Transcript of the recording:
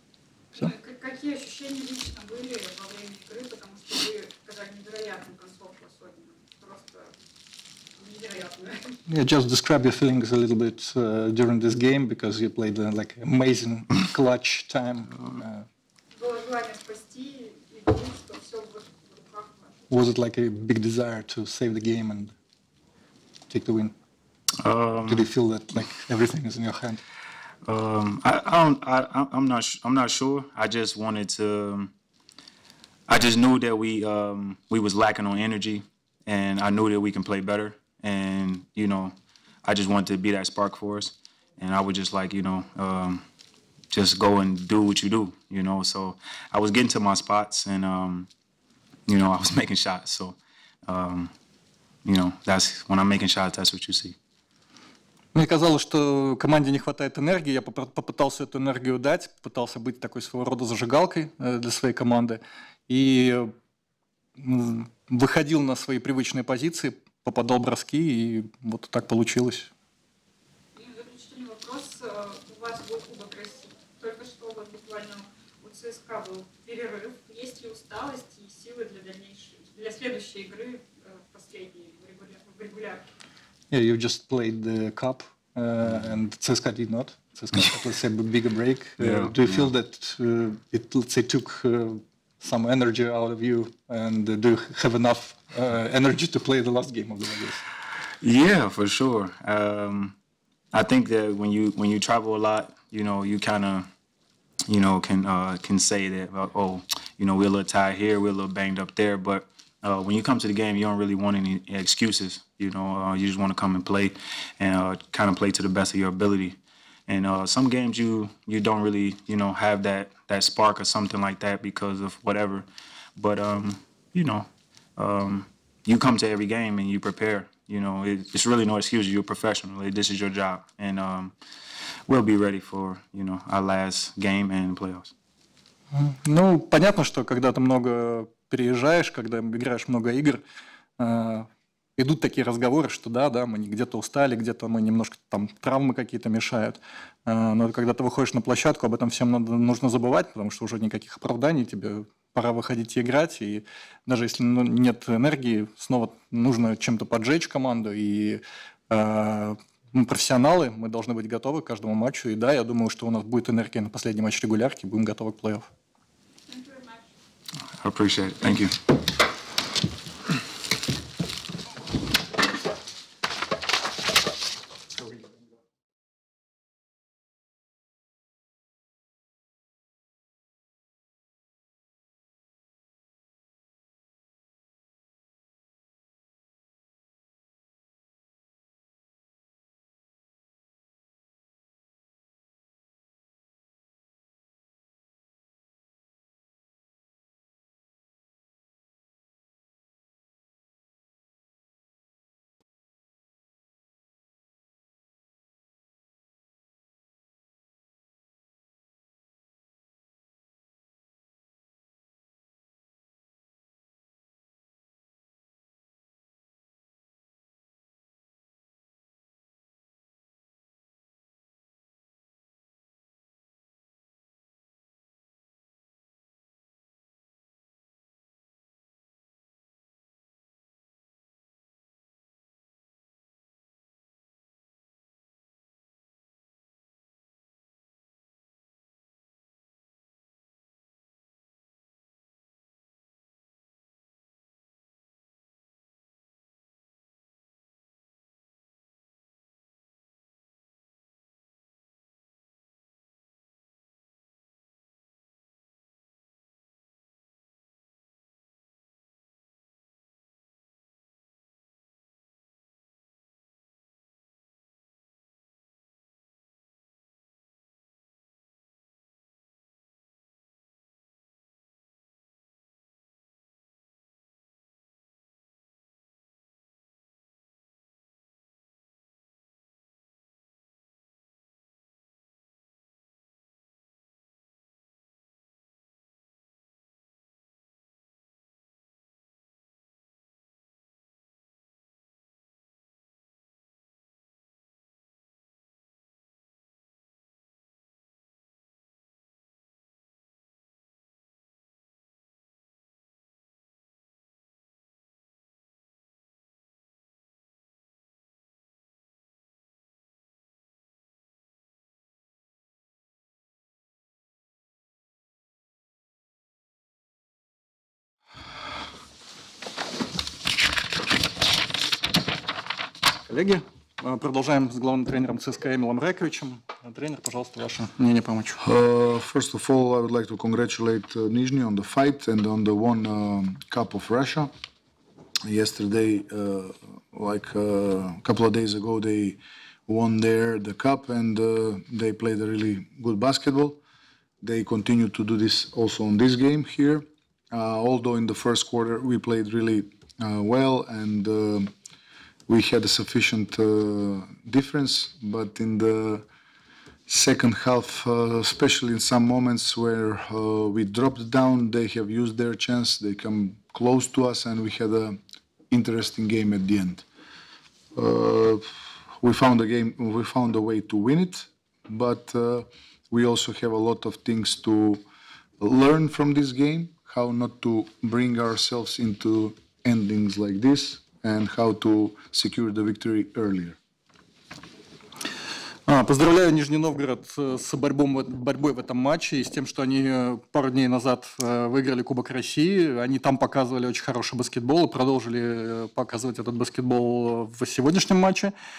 Yeah, just describe your feelings a little bit uh, during this game because you played uh, like amazing clutch time. Uh, was it like a big desire to save the game and take the win? Um, Did you feel that like everything is in your hand? Um, I, I don't. I, I'm not. I'm not sure. I just wanted to. Um, I just knew that we um, we was lacking on energy, and I knew that we can play better. And, you know, I just wanted to be that spark for us. And I would just like, you know, um, just go and do what you do, you know. So I was getting to my spots and, um, you know, I was making shots. So, um, you know, that's when I'm making shots, that's what you see. Мне казалось, что команде не хватает энергии. Я попытался эту энергию дать, пытался быть такой своего рода зажигалкой э, для своей команды. И выходил на свои привычные позиции, попадал броски, и вот так получилось. И заключительный вопрос. Э, У вас был Кубок России. Только что вот буквально у ЦСКА был перерыв. Есть ли усталость и силы для дальнейшей, для следующей игры э, последней, в регулярке? Yeah, you just played the cup, uh, and CSKA did not. CSKA let's say, a bigger break. Uh, Yeah, do you feel that uh, it, let's say, took uh, some energy out of you, and do you have enough uh, energy to play the last game of the Vegas? Yeah, for sure. Um, I think that when you when you travel a lot, you know, you kind of, you know, can uh, can say that uh, oh, you know, we're a little tired here, we're a little banged up there, but uh, when you come to the game, you don't really want any excuses. You know, uh, you just want to come and play, and uh, kind of play to the best of your ability and uh, some games you you don't really you know have that that spark or something like that because of whatever. But um, you know um, you come to every game and you prepare you know it, it's really no excuse. You're a professional. This is your job. And um, we'll be ready for you know our last game and playoffs. Ну понятно что когда ты много переезжаешь когда играешь много игр э, идут такие разговоры, что да, да, мы где-то устали, где-то мы немножко там травмы какие-то мешают. Э, но когда ты выходишь на площадку, об этом всем надо, нужно забывать, потому что уже никаких оправданий, тебе пора выходить и играть, и даже если ну, нет энергии, снова нужно чем-то поджечь команду, и э, мы профессионалы, мы должны быть готовы к каждому матчу, и да, я думаю, что у нас будет энергия на последний матч регулярки, будем готовы к плей-офф. Appreciate it. Thank you. коллеги. Э, продолжаем с главным тренером ЦСКА Эмилом Рековичем. Тренер, пожалуйста, ваше мнение по матчу. Uh, first of all, I would like to congratulate uh, Nizhny on the fight and on the one uh, Cup of Russia. Yesterday, uh, like a couple of days ago, they won there the cup and uh, they played a really good basketball. They continue to do this also on this game here. Uh, although in the first quarter we played really well and we had a sufficient uh, difference, but in the second half, uh, especially in some moments where uh, we dropped down, they have used their chance. They come close to us, and we had a interesting game at the end. Uh, we found a game. We found a way to win it, but uh, we also have a lot of things to learn from this game. How not to bring ourselves into endings like this, and how to secure the victory earlier. А, Поздравляю Нижний Новгород с борьбом, борьбой в этом матче и с тем, что они э, пару дней назад э, выиграли Кубок России. Они там показывали очень хороший баскетбол и продолжили э, показывать этот баскетбол в сегодняшнем матче.